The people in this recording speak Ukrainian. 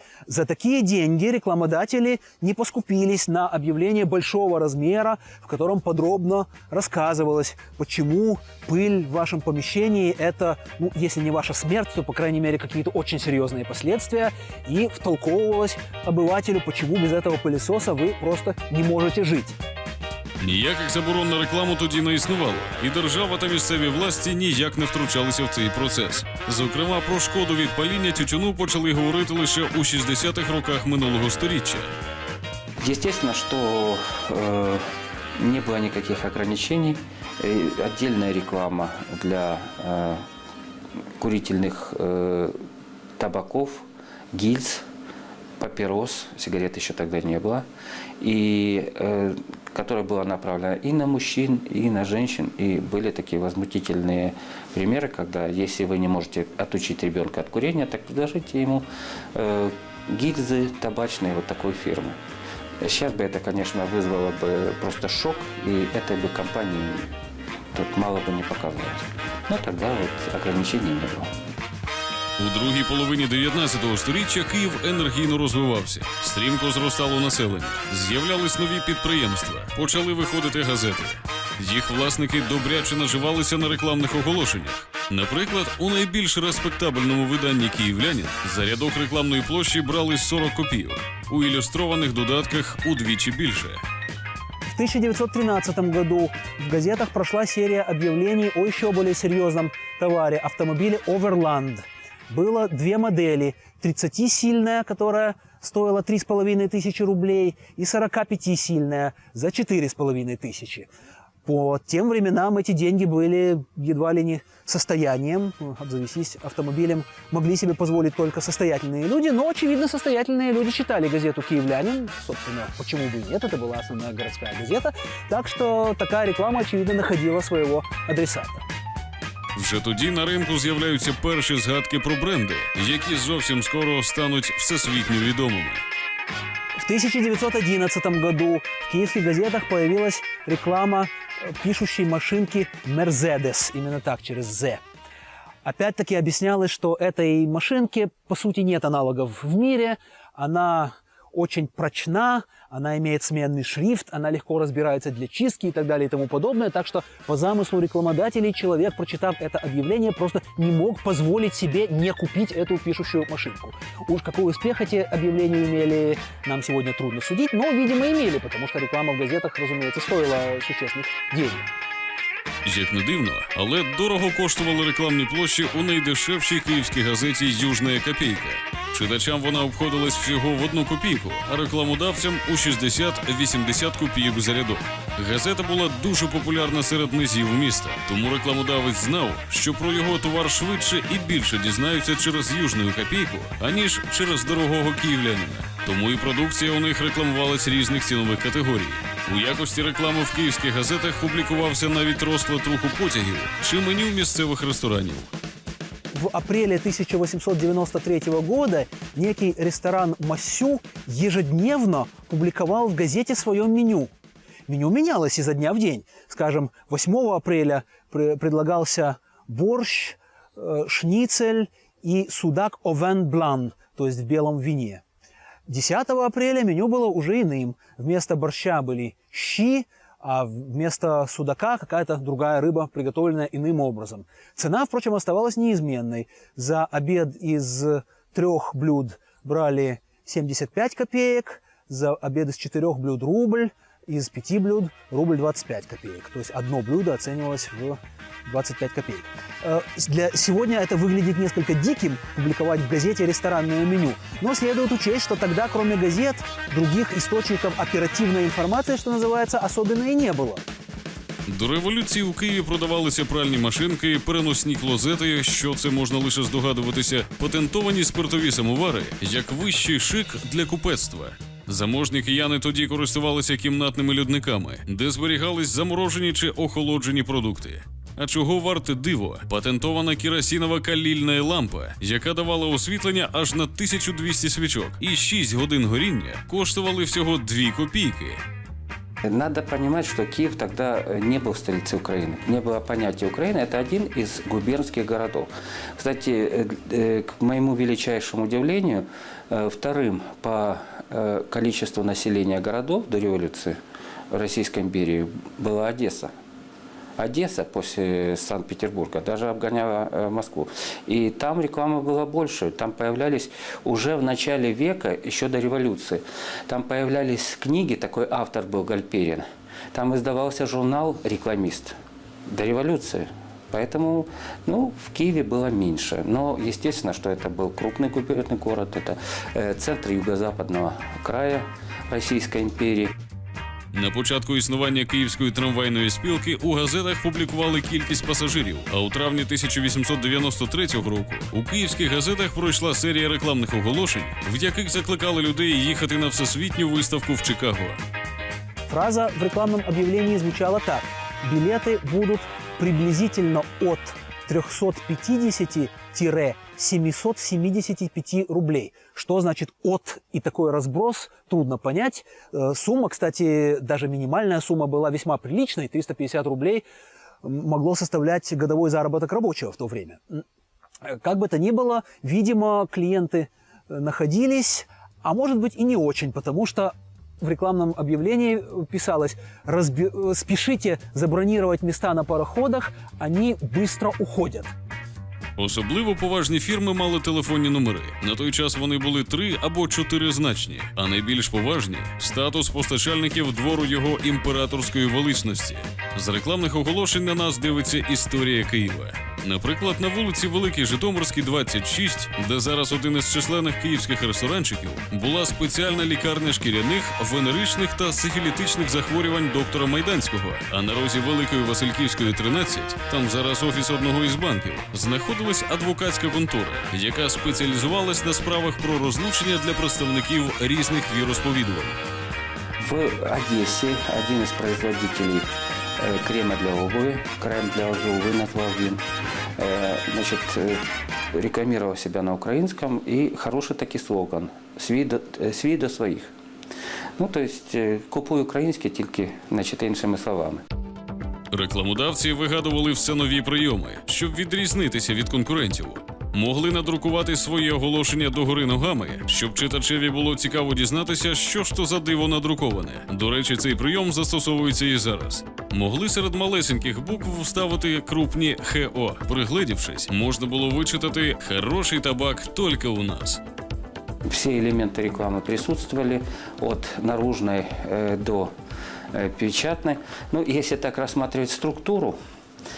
За такие деньги рекламодатели не поскупились на объявление большого размера, в котором подробно рассказывалось, почему пыль в вашем помещении – это, ну, если не ваша смерть, то, по крайней мере, какие-то очень серьезные последствия, и втолковывалось обывателю, почему без этого пылесоса вы просто не можете жить. Ніяких заборон на рекламу тоді не існувало, і держава та місцеві власті ніяк не втручалися в цей процес. Зокрема, про шкоду від паління тютюну почали говорити лише у 60-х роках минулого століття. Естественно, что э, не было никаких ограничений. Э, И реклама для э, курительных э, табаков, гильз – папирос, сигарет еще тогда не было, и э, которая была направлена и на мужчин, и на женщин. И были такие возмутительные примеры, когда если вы не можете отучить ребенка от курения, так предложите ему э, гильзы табачные вот такой фирмы. Сейчас бы это, конечно, вызвало бы просто шок, и этой бы компании тут мало бы не показалось. Но тогда вот ограничений не было. У другій половині 19 століття Київ енергійно розвивався, стрімко зростало населення, з'являлись нові підприємства, почали виходити газети. Їх власники добряче наживалися на рекламних оголошеннях. Наприклад, у найбільш респектабельному виданні Київлянин за рядок рекламної площі брали 40 копійок, у ілюстрованих додатках удвічі більше. В 1913 году в газетах прошла серия объявлений о еще более серьезном товаре – автомобиле «Оверланд» было две модели. 30-сильная, которая стоила 3500 рублей, и 45-сильная за 4500. По тем временам эти деньги были едва ли не состоянием, обзавестись автомобилем могли себе позволить только состоятельные люди, но, очевидно, состоятельные люди читали газету «Киевлянин», собственно, почему бы и нет, это была основная городская газета, так что такая реклама, очевидно, находила своего адресата. Вже тоді на ринку з'являються перші згадки про бренди, які зовсім скоро стануть всесвітньо відомими. В 1911 году в київських газетах появилась реклама е, пишущей машинки «Мерседес», именно так, через «З». Опять-таки объяснялось, что этой машинке, по сути, нет аналогов в мире. Она очень прочна, она имеет сменный шрифт, она легко разбирается для чистки и так далее и тому подобное. Так что по замыслу рекламодателей человек, прочитав это объявление, просто не мог позволить себе не купить эту пишущую машинку. Уж какой успех эти объявления имели, нам сегодня трудно судить, но, видимо, имели, потому что реклама в газетах, разумеется, стоила существенных денег. Як не дивно, але дорого коштували рекламні площі у найдешевшій київській газеті Южна копійка. Читачам вона обходилась всього в одну копійку, а рекламодавцям у 60-80 копійок за рядок. Газета була дуже популярна серед низів міста, тому рекламодавець знав, що про його товар швидше і більше дізнаються через южну копійку, аніж через дорогого київлянина. Тому і продукція у них рекламувалась різних цінових категорій. У якості реклами в київських газетах публікувався навіть розклад руху потягів чи меню місцевих ресторанів. В апреле 1893 года некий ресторан «Массю» ежедневно публиковал в газете свое меню. Меню менялось изо дня в день. Скажем, 8 апреля предлагался борщ, э, шницель и судак овен блан, то есть в белом вине. 10 апреля меню было уже иным. Вместо борща были щи, а вместо судака какая-то другая рыба, приготовленная иным образом. Цена, впрочем, оставалась неизменной. За обед из трех блюд брали 75 копеек, за обед из четырех блюд рубль, из пяти блюд рубль 25 копеек. То есть одно блюдо оценивалось в 25 копеек. Э, для сегодня это выглядит несколько диким публиковать в газете ресторанное меню. Но следует учесть, что тогда, кроме газет, других источников оперативной информации, что называется, особенно и не было. До революції у Києві продавалися пральні машинки, переносні клозети, що це можна лише здогадуватися, патентовані спиртові самовари як вищий шик для купецтва. Заможні кияни тоді користувалися кімнатними льодниками, де зберігались заморожені чи охолоджені продукти. А чого варте диво? Патентована керосінова калільна лампа, яка давала освітлення аж на 1200 свічок, і 6 годин горіння коштували всього 2 копійки. Надо понимать, что Киев тогда э, не был столицей Украины. Не было понятия Украины. Это один из губернских городов. Кстати, э, э, к моему величайшему удивлению, вторым по количеству населения городов до революции Российской империи была Одесса. Одесса после Санкт-Петербурга даже обгоняла э, Москву. И там реклама была больше. Там появлялись уже в начале века, еще до революции, там появлялись книги, такой автор был Гальперин. Там издавался журнал «Рекламист» до революции. Поэтому ну, в Киеве было меньше. Но естественно, что это был крупный губернский город, это э, центр юго-западного края Российской империи. На початку існування Київської трамвайної спілки у газетах публікували кількість пасажирів. А у травні 1893 року у київських газетах пройшла серія рекламних оголошень, в яких закликали людей їхати на всесвітню виставку в Чикаго. Фраза в рекламном объявлении звучала так. Билеты будут приблизительно от 350-775 рублей. Что значит от и такой разброс, трудно понять. Э, Сумма, кстати, даже минимальная сумма была весьма приличной. 350 рублей могло составлять годовой заработок рабочего в то время. Э, Как бы то ни было, видимо, клиенты э, находились, а может быть и не очень, потому что в рекламном объявлении писалось «Разби- «Спешите забронировать места на пароходах, они быстро уходят». Особливо поважні фірми мали телефонні номери. На той час вони були три або чотиризначні, а найбільш поважні статус постачальників двору його імператорської величності. З рекламних оголошень на нас дивиться історія Києва. Наприклад, на вулиці Великий Житомирський, 26, де зараз один із численних київських ресторанчиків, була спеціальна лікарня шкіряних, венеричних та сифілітичних захворювань доктора Майданського. А на розі Великої Васильківської, 13, там зараз офіс одного із банків, знаходилась адвокатська контора, яка спеціалізувалась на справах про розлучення для представників різних віросповідувань. В Одессе один из производителей э, крема для обуви, крем для обуви назвал він, Э, значит, э, рекламировал себя на украинском и хороший таки слоган «Свій э, до, своїх». Ну, то есть купуй українське тільки, значить, іншими словами. Рекламодавці вигадували все нові прийоми, щоб відрізнитися від конкурентів могли надрукувати свої оголошення догори ногами, щоб читачеві було цікаво дізнатися, що ж то за диво надруковане. До речі, цей прийом застосовується і зараз. Могли серед малесеньких букв вставити крупні ХО. Пригледівшись, можна було вичитати хороший табак тільки у нас. Всі елементи реклами присутствували від наружної е, до е, печатной. Ну, если так рассматривать структуру